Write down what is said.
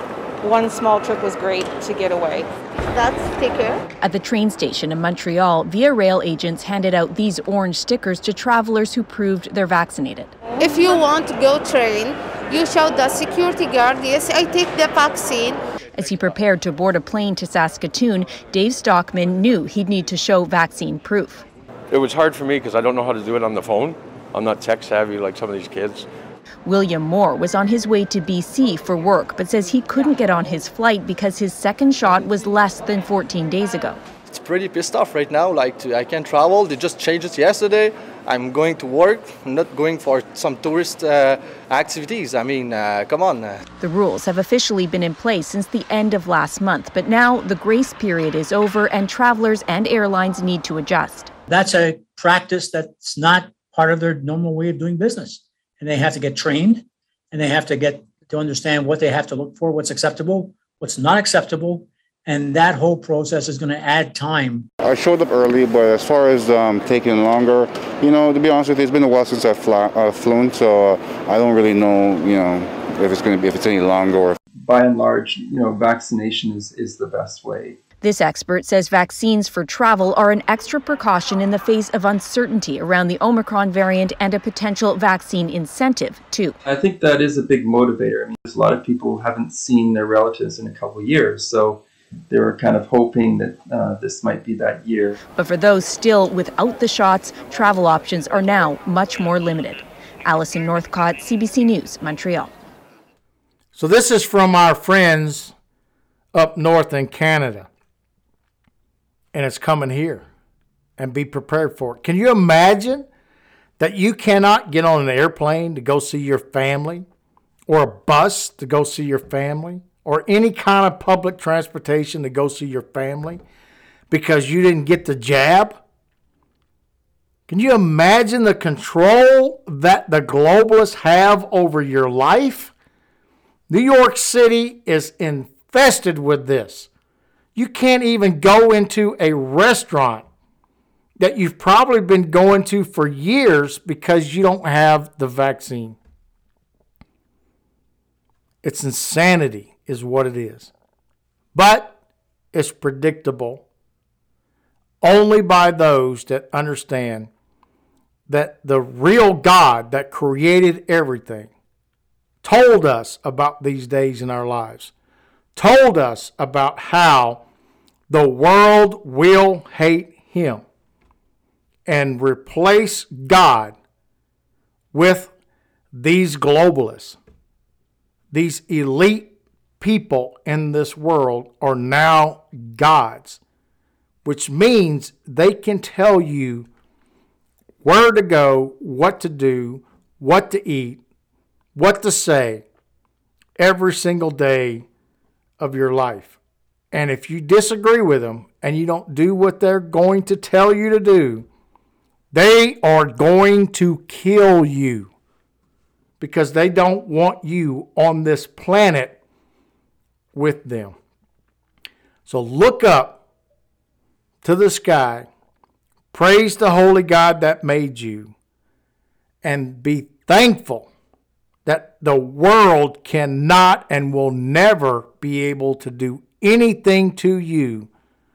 one small trip was great to get away. That's sticker. At the train station in Montreal, Via Rail agents handed out these orange stickers to travelers who proved they're vaccinated. If you want to go train, you show the security guard, yes, I take the vaccine. As he prepared to board a plane to Saskatoon, Dave Stockman knew he'd need to show vaccine proof. It was hard for me because I don't know how to do it on the phone. I'm not tech savvy like some of these kids. William Moore was on his way to BC for work, but says he couldn't get on his flight because his second shot was less than 14 days ago. It's pretty pissed off right now. Like, to, I can't travel. They just changed it yesterday. I'm going to work. I'm not going for some tourist uh, activities. I mean, uh, come on. The rules have officially been in place since the end of last month, but now the grace period is over and travelers and airlines need to adjust. That's a practice that's not part of their normal way of doing business. And they have to get trained and they have to get to understand what they have to look for, what's acceptable, what's not acceptable, and that whole process is going to add time. I showed up early, but as far as um, taking longer, you know, to be honest with you, it's been a while since I've fly, uh, flown, so uh, I don't really know, you know, if it's going to be if it's any longer. Or By and large, you know, vaccination is, is the best way. This expert says vaccines for travel are an extra precaution in the face of uncertainty around the Omicron variant and a potential vaccine incentive, too. I think that is a big motivator. I mean, there's a lot of people who haven't seen their relatives in a couple of years, so they were kind of hoping that uh, this might be that year. But for those still without the shots, travel options are now much more limited. Allison Northcott, CBC News, Montreal. So this is from our friends up north in Canada and it's coming here and be prepared for it. Can you imagine that you cannot get on an airplane to go see your family or a bus to go see your family or any kind of public transportation to go see your family because you didn't get the jab? Can you imagine the control that the globalists have over your life? New York City is infested with this. You can't even go into a restaurant that you've probably been going to for years because you don't have the vaccine. It's insanity, is what it is. But it's predictable only by those that understand that the real God that created everything told us about these days in our lives, told us about how the world will hate him and replace God with these globalists. These elite people in this world are now gods, which means they can tell you where to go, what to do, what to eat, what to say every single day of your life. And if you disagree with them and you don't do what they're going to tell you to do, they are going to kill you because they don't want you on this planet with them. So look up to the sky, praise the holy God that made you, and be thankful that the world cannot and will never be able to do anything to you